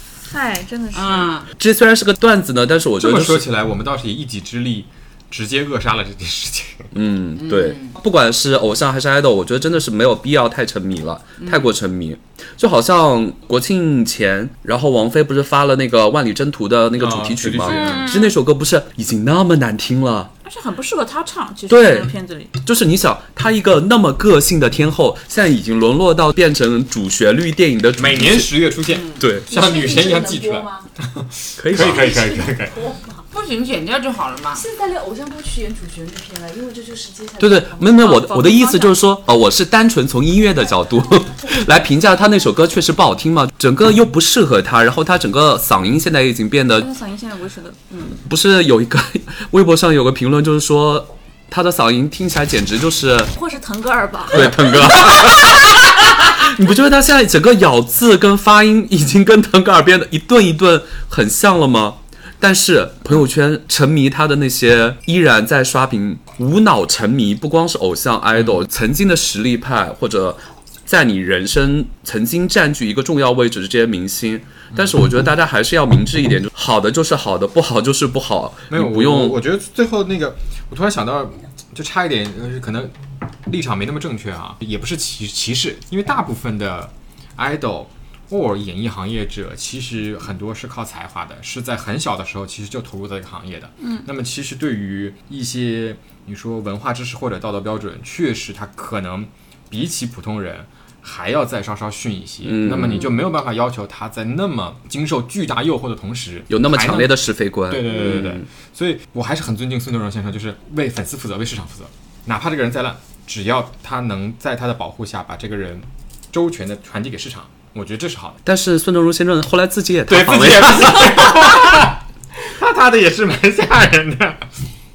嗨，真的是。嗯，这虽然是个段子呢，但是我觉这得、么就是、说起来，我们倒是以一己之力直接扼杀了这件事情。嗯，对，不管是偶像还是 idol，我觉得真的是没有必要太沉迷了，太过沉迷。就好像国庆前，然后王菲不是发了那个《万里征途》的那个主题曲吗？啊主题曲其实那首歌不是已经那么难听了，而且很不适合他唱，其实对这个片子里，就是你想，她一个那么个性的天后，现在已经沦落到变成主旋律电影的主 每题年曲十月出现，对，像女神一样寄出来。可以可以可以可可以可以可以。不行，剪掉就好了嘛。现在连偶像歌曲演主旋律片了，因为这就是接下来对对，没有没有，我的啊我的意思方向就是说，呃，我是单纯从音乐的角度 来评价他那首歌确实不好听嘛，整个又不适合他，然后他整个嗓音现在已经变得但是嗓音现在维持的，嗯，不是有一个 微博上有个评论就是说他的嗓音听起来简直就是或是腾格尔吧，对腾格尔。 你不觉得他现在整个咬字跟发音已经跟腾格尔变得一顿一顿很像了吗？但是朋友圈沉迷他的那些依然在刷屏，无脑沉迷，不光是偶像 idol，曾经的实力派或者在你人生曾经占据一个重要位置的这些明星。但是我觉得大家还是要明智一点，就好的就是好的，不好就是不好，没有，你我不用我我觉得最后那个，我突然想到，就差一点，呃可能立场没那么正确啊，也不是歧歧视，因为大部分的 idol 或演艺行业者，其实很多是靠才华的，是在很小的时候其实就投入到这个行业的。嗯，那么其实对于一些你说文化知识或者道德标准，确实他可能比起普通人。还要再稍稍逊一些，嗯那么你就没有办法要求他在那么经受巨大诱惑的同时，有那么还强烈的是非观。对对对对对，嗯所以我还是很尊敬孙德荣先生，就是为粉丝负责，为市场负责，哪怕这个人再烂，只要他能在他的保护下把这个人周全的传递给市场，我觉得这是好的。但是孙中如先生后来自己也对塌自房了己也呀不行， 他他的也是蛮吓人的。